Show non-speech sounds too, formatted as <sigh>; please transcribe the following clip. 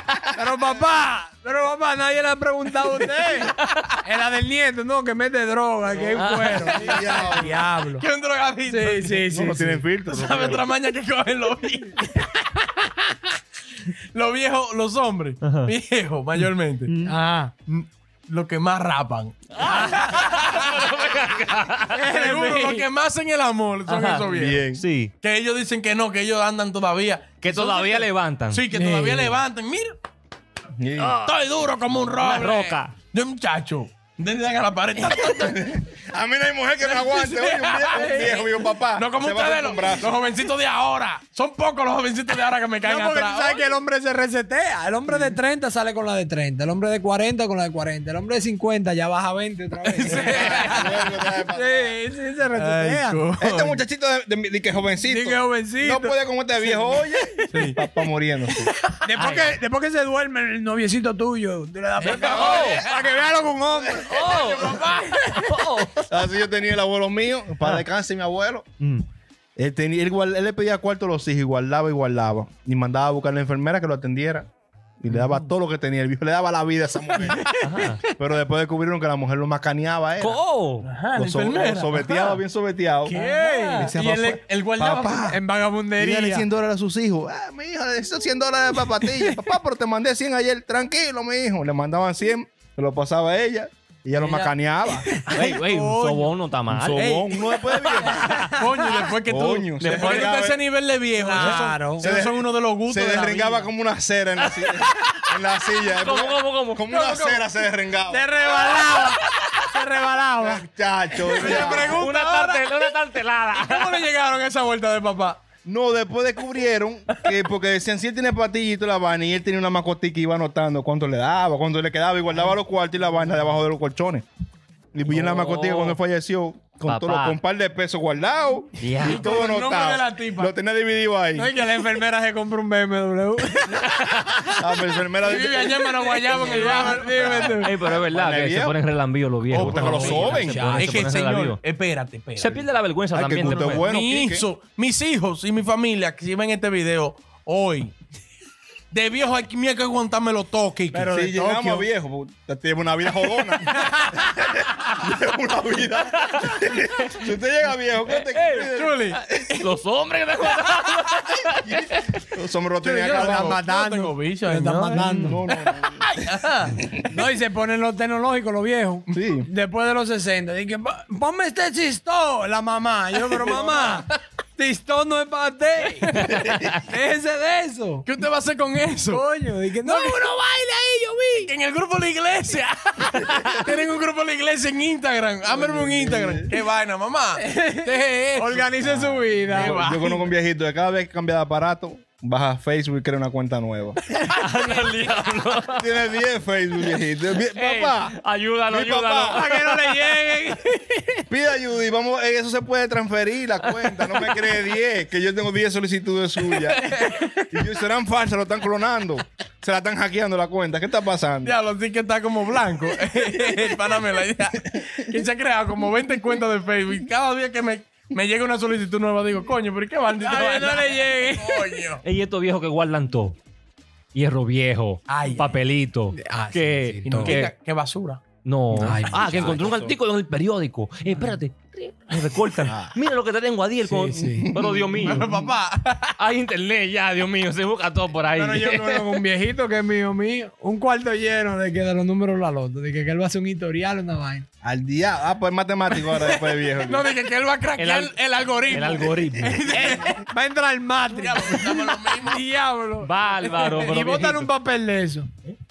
pero papá, pero papá, nadie le ha preguntado a <laughs> usted. Era del nieto, no, que mete droga, que es un <laughs> cuero. Diablo. Diablo. que un drogadito. Sí, sí, No, sí. no tienen filtro. ¿Sabe otra maña que cogen los viejos? los viejos, los hombres, viejos mayormente, Ah. los que más rapan. Seguro, los que más hacen el amor son Ajá. esos viejos. Bien. Sí. Que ellos dicen que no, que ellos andan todavía. Que Son- todavía levantan. Sí, que Sí. todavía levantan. Mira, Ah, Sí. estoy duro como un roble. roca. De muchacho. Denle a la <laughs> pared. <laughs> A mí no hay mujer que me aguante. Oye, un viejo, un viejo, yo, papá. No como se va ustedes, con un los, brazo. los jovencitos de ahora. Son pocos los jovencitos de ahora que me caen No, porque atrás. tú sabes que <laughs> el hombre se resetea. El hombre de 30 sale con la de 30. El hombre de 40 con la de 40. El hombre de 50 ya baja 20 otra vez. <laughs> sí, sí, Vuelve otra vez para atrás. se resetea. Ay, coño. Este muchachito de, de- de que jovencito. Ni que jovencito. No puede con este viejo, oye. Papá muriéndose. <laughs> Después, que, después que se duerme el noviecito tuyo, tú le das pena. Para que vean lo que un hombre. <laughs> Oh, Oh. Así Ah, yo tenía el abuelo mío, Ah. para descansar mi abuelo. Mm. Él, tenía, él, guard- él le pedía cuarto a los hijos y guardaba y guardaba. Y mandaba a buscar a la enfermera que lo atendiera. Y le daba todo lo que tenía. El viejo le daba la vida a esa mujer. Pero después descubrieron que la mujer lo macaneaba a él. ¡Oh! Ajá, Lo, so- lo sobeteaba, bien sobeteado. ¿Qué? decía, Y el, "Papá, el guardaba papá". En Y vagabundería. dale 100 dólares a sus hijos. Ah, mi hijo, necesito 100 dólares para patillas. Papá, pero te mandé 100 ayer. Tranquilo, mi hijo. Le mandaban 100, se lo pasaba a ella y ella lo Ella- macaneaba. Ey, ey, un soborno está mal. Un sobón, uno después de viejo. Ah, <laughs> Coño, y después que tú. Coño, después se que tú desringaba. estás a ese nivel de viejo. Claro. Esos son, esos son uno de los gustos. Se de la derrengaba vida. como una cera en la silla. en la silla. ¿Cómo, cómo, cómo? Como una cera se derrengaba. <laughs> Se rebalaba. se rebalaba. Chacho, ya. Una, tartel, una tartelada. ¿Cómo le llegaron a esa vuelta de papá? No, después descubrieron que porque decían si él tiene patilla y toda la vaina y él tenía una mascotica y iba anotando cuánto le daba, cuánto le quedaba y guardaba los cuartos y la vaina debajo de los colchones. Y vi en la Oh. mascotica cuando él falleció con, Papá. todo, lo- con un par de pesos guardados Ya. y todo Con el nombre anotado. de la tipa. Lo tenía dividido ahí. No, y que la enfermera se compró un BMW. <laughs> La enfermera y vive dice, allá en Managuayabo, en el barrio. Dime tú. Ey, pero es verdad Ponle que se viejo. ponen relambíos los viejos. Oh, puta, que bro. lo Sí, soben. se ponen- es se que, ponen relambíos. señor, espérate, espérate. Se pierde la vergüenza Ay, que también. de gusto los bueno. Mi ¿qué- qué? hijo, mis hijos y mi familia que si ven este video hoy. De viejo hay que, mira que aguantarme los toques. Kiki. si llegamos a viejo, puta, tiene una vida <laughs> jodona. Tiene una <laughs> vida. si usted llega viejo, ¿qué te Chuli, hombres. Los hombres que te acuerdas. Los hombros lo yo tenía no cargado. tengo- matando. yo no tengo bicho, Me ay, están no. matando. No, no, no. No, y se ponen los tecnológicos, los viejos. Sí. Después de los 60. Dije, "Pa- ponme este chistó, la mamá. Yo, <laughs> pero mamá, chistó no es para ti. Déjese de eso. ¿Qué usted va a hacer con eso? Coño, dije, no, que uno baile ahí, yo vi. En el grupo de la iglesia. <laughs> Tienen un grupo de la iglesia en Instagram. Ámeme un Instagram. Qué vaina, mamá. Deje eso. organice su vida. Qué va. Yo conozco un viejito que cada vez que cambia de aparato, baja a Facebook y crea una cuenta <laughs> nueva. Tiene 10 Facebook, viejito. Vi- Ey, Papá, Ayúdalo, Mi papá. ayúdalo. Para que no le <laughs> lleguen. pida ayuda y vamos, eh, eso se puede transferir la cuenta. No me cree 10, que yo tengo 10 solicitudes <laughs> suyas. Y yo, serán falsas, lo están clonando. Se la están hackeando la cuenta. ¿Qué está pasando? Diablo, sí que está como blanco. <laughs> el pana me la ya. Que se ha creado como 20 cuentas de Facebook. Cada día que me, me llega una solicitud nueva, digo, coño, pero qué maldito. Ay, no le llegue. Coño. Y estos viejos que guardan todo. Hierro viejo, Ay, papelito. Ah, sí, que, sí, todo. que- Qué, qué basura. no. Ay, ah, muchacho. que encontré un artículo en el periódico. Eh, espérate. Me recortan. Mira lo que te tengo a Diel. con- sí. Pero Dios mío. Pero papá, <laughs> Hay internet ya, Dios mío. Se busca todo por ahí. Pero yo <laughs> conozco un viejito que es mío, mío. Un cuarto lleno de que de los números la loto. De que, que él va a hacer un historial, una vaina. Al diablo. Ah, pues es matemático ahora después de viejo. <laughs> no dije que él va a craquear el, El al- el algoritmo. el algoritmo. Va a entrar al Matrix. Diablo, estamos lo mismo. Diablo. Bárbaro. pero y botan viejito. un papel de eso.